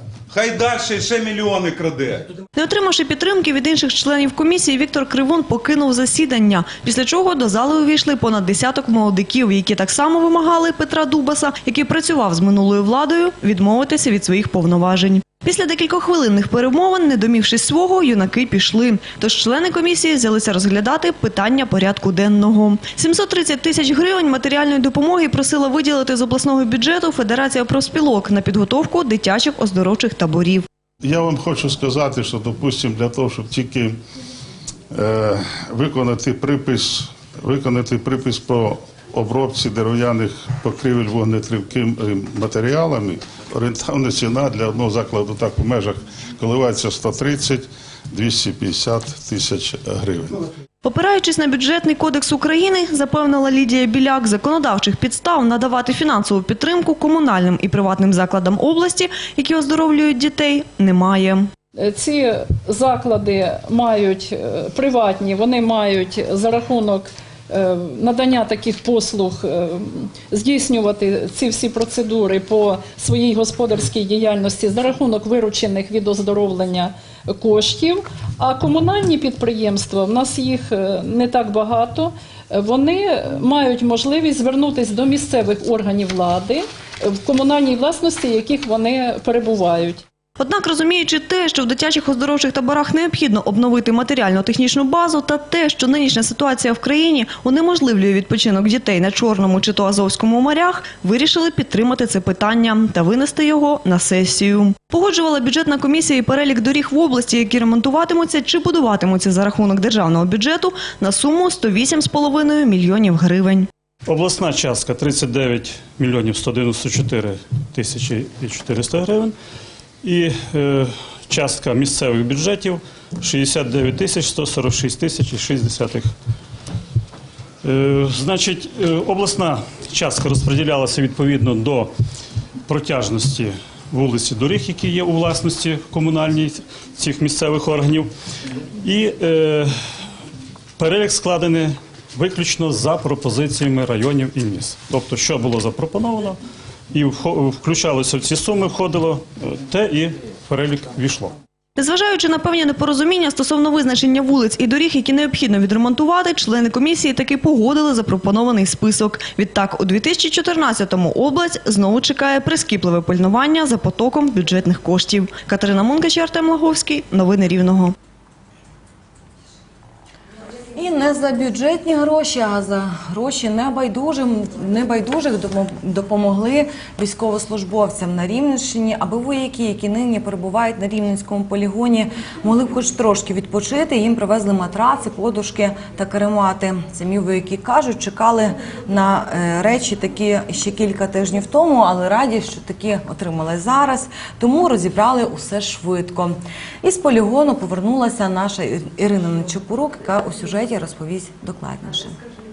Хай далі ще мільйони краде. Не отримавши підтримки від інших членів комісії, Віктор Кривун покинув засідання, після чого до зали увійшли понад десяток молодиків, які так само вимагали Петра Дубаса, який працював з минулою владою, відмовитися від своїх повноважень. Після декількох хвилинних перемовин, не домігшись свого, юнаки пішли. Тож члени комісії взялися розглядати питання порядку денного. 730 тисяч гривень матеріальної допомоги просила виділити з обласного бюджету Федерація профспілок на підготовку дитячих оздоровчих таборів. Я вам хочу сказати, що, допустимо, для того, щоб тільки е, виконати припис, виконати припис по обробці дерев'яних покрівель вогнетривким е, матеріалами, орієнтовна ціна для одного закладу так у межах коливається 130-250 тисяч гривень. Опираючись на бюджетний кодекс України, запевнила Лідія Біляк, законодавчих підстав надавати фінансову підтримку комунальним і приватним закладам області, які оздоровлюють дітей, немає. Ці заклади мають е, приватні, вони мають за рахунок е, надання таких послуг е, здійснювати ці всі процедури по своїй господарській діяльності за рахунок виручених від оздоровлення коштів. А комунальні підприємства, в нас їх е, не так багато. е, Вони мають можливість звернутися до місцевих органів влади, е, в комунальній власності, яких вони перебувають. Однак, розуміючи те, що в дитячих оздоровчих таборах необхідно обновити матеріально-технічну базу, та те, що нинішня ситуація в країні унеможливлює відпочинок дітей на Чорному чи то Азовському морях, вирішили підтримати це питання та винести його на сесію. Погоджувала бюджетна комісія і перелік доріг в області, які ремонтуватимуться чи будуватимуться за рахунок державного бюджету на суму 108,5 мільйонів гривень. Обласна частка 39 мільйонів 194 тисячі і 400 гривень. І е, частка місцевих бюджетів 69 тисяч 146 тисяч і 6 десятих. Е, значить, е, обласна частка розподілялася відповідно до протяжності вулиці доріг, які є у власності комунальній цих місцевих органів. І е, перелік складений виключно за пропозиціями районів і міст. Тобто, що було запропоновано, і включалося в ці суми, входило е, те і перелік війшло. Незважаючи на певні непорозуміння стосовно визначення вулиць і доріг, які необхідно відремонтувати, члени комісії таки погодили запропонований список. Відтак, у 2014-му область знову чекає прискіпливе пильнування за потоком бюджетних коштів. Катерина Мункач, Артем Лаговський. Новини Рівного. І не за бюджетні гроші, а за гроші небайдужим, небайдужих допомогли військовослужбовцям на Рівненщині, аби вояки, які нині перебувають на Рівненському полігоні, могли б хоч трошки відпочити. Їм привезли матраци, подушки та каремати. Самі вояки кажуть, чекали на е, речі такі ще кілька тижнів тому, але раді, що такі отримали зараз. Тому розібрали усе швидко. Із полігону повернулася наша Ірина Нечепорук, яка у сюжеті розповість докладніше.